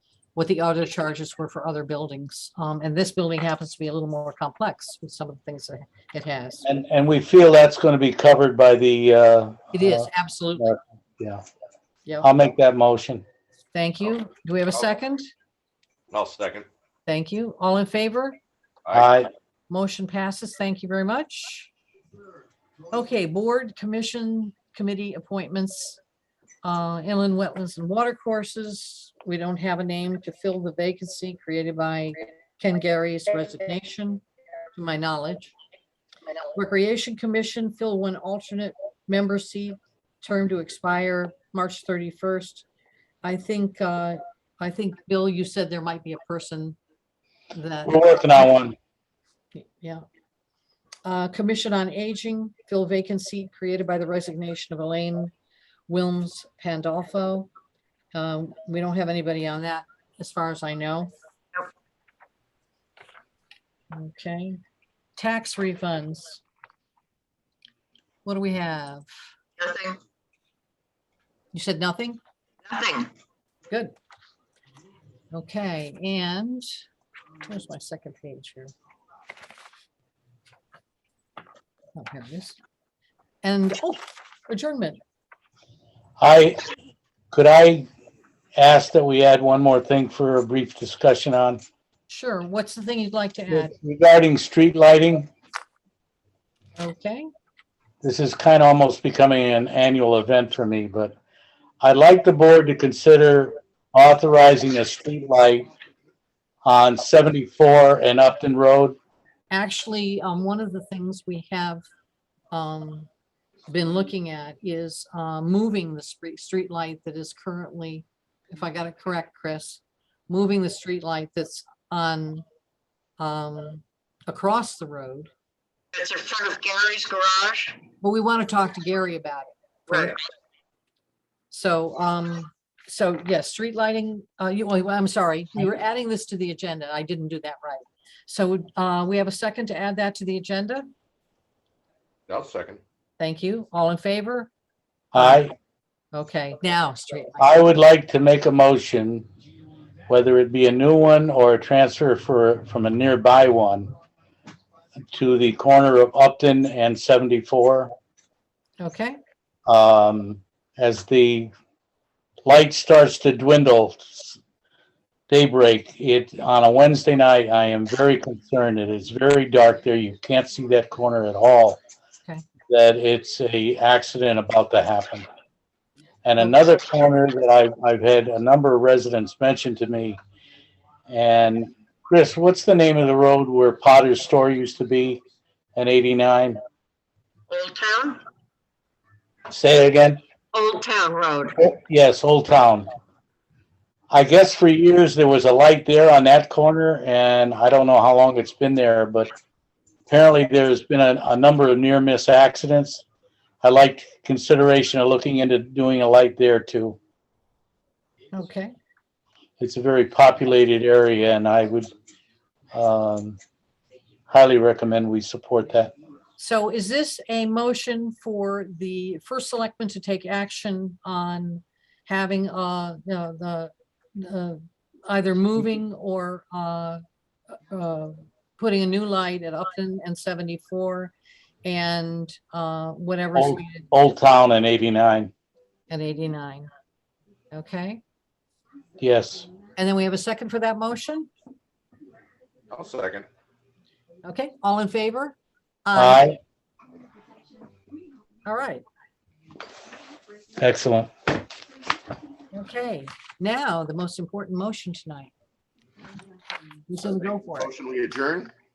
what the other charges were for other buildings. Um, and this building happens to be a little more complex with some of the things that it has. And, and we feel that's going to be covered by the, uh, It is, uh, absolutely. Yeah, Yeah, I'll make that motion. thank you. Do we have a second? I'll second. Thank you. All in favor? I, Motion passes. Thank you very much. Okay, board, commission, committee appointments. uh, Inland wetlands and water courses. We don't have a name to fill the vacancy created by Ken Gary's resignation, to my knowledge. Recreation Commission, fill one alternate member seat, term to expire March 31st. I think, uh, I think, Bill, you said there might be a person that. we're working on one. Y- Yeah. Uh, Commission on Aging, fill vacant seat created by the resignation of Elaine Wilms Pandolfo. Um, We don't have anybody on that, as far as I know. Okay, tax refunds. What do we have? Nothing, You said nothing? nothing. Good. Okay, and where's my second page here? Oh, here it is. And, oh, adjournment. I, could I ask that we add one more thing for a brief discussion on Sure, what's the thing you'd like to add? regarding street lighting? Okay, this is kind of almost becoming an annual event for me, but I'd like the board to consider authorizing a streetlight on 74 and Upton Road. actually, um, one of the things we have, um, been looking at is, uh, moving the street, street light that is currently, if I got it correct, Chris, moving the street light that's on, um, across the road It's in front of Gary's garage. But we want to talk to Gary about it. Oh, Right. So, um, so yes, street lighting, uh, you, well, I'm sorry, you were adding this to the agenda. I didn't do that right. So, uh, we have a second to add that to the agenda. I'll second. Thank you. All in favor? I, Okay, now, street. lighting. I would like to make a motion, whether it be a new one or a transfer for, from a nearby one to the corner of Upton and 74, Okay, um, as the light starts to dwindle, daybreak, it, on a Wednesday night, I am very concerned. It is very dark there. You can't see that corner at all. Okay. That it's a accident about to happen. And another corner that I've, I've had a number of residents mention to me. And Chris, what's the name of the road where Potter's Store used to be in eighty-nine? Old Town, Say it again? Old Town Road. Oh, Yes, Old Town. I guess for years there was a light there on that corner and I don't know how long it's been there, but apparently there's been a, a number of near miss accidents. I like consideration of looking into doing a light there too. okay, It's a very populated area and I would, um, highly recommend we support that. so is this a motion for the first selectman to take action on having, uh, the, the, the, either moving or, uh, uh, putting a new light at Upton and 74 and uh, whatever's Oh. needed Old Town and eighty-nine, at 89. Okay, yes. and then we have a second for that motion? I'll second. Okay, all in favor? Aye, All right, excellent. okay. Now, the most important motion tonight. Who's going to go for it? Motion we adjourn?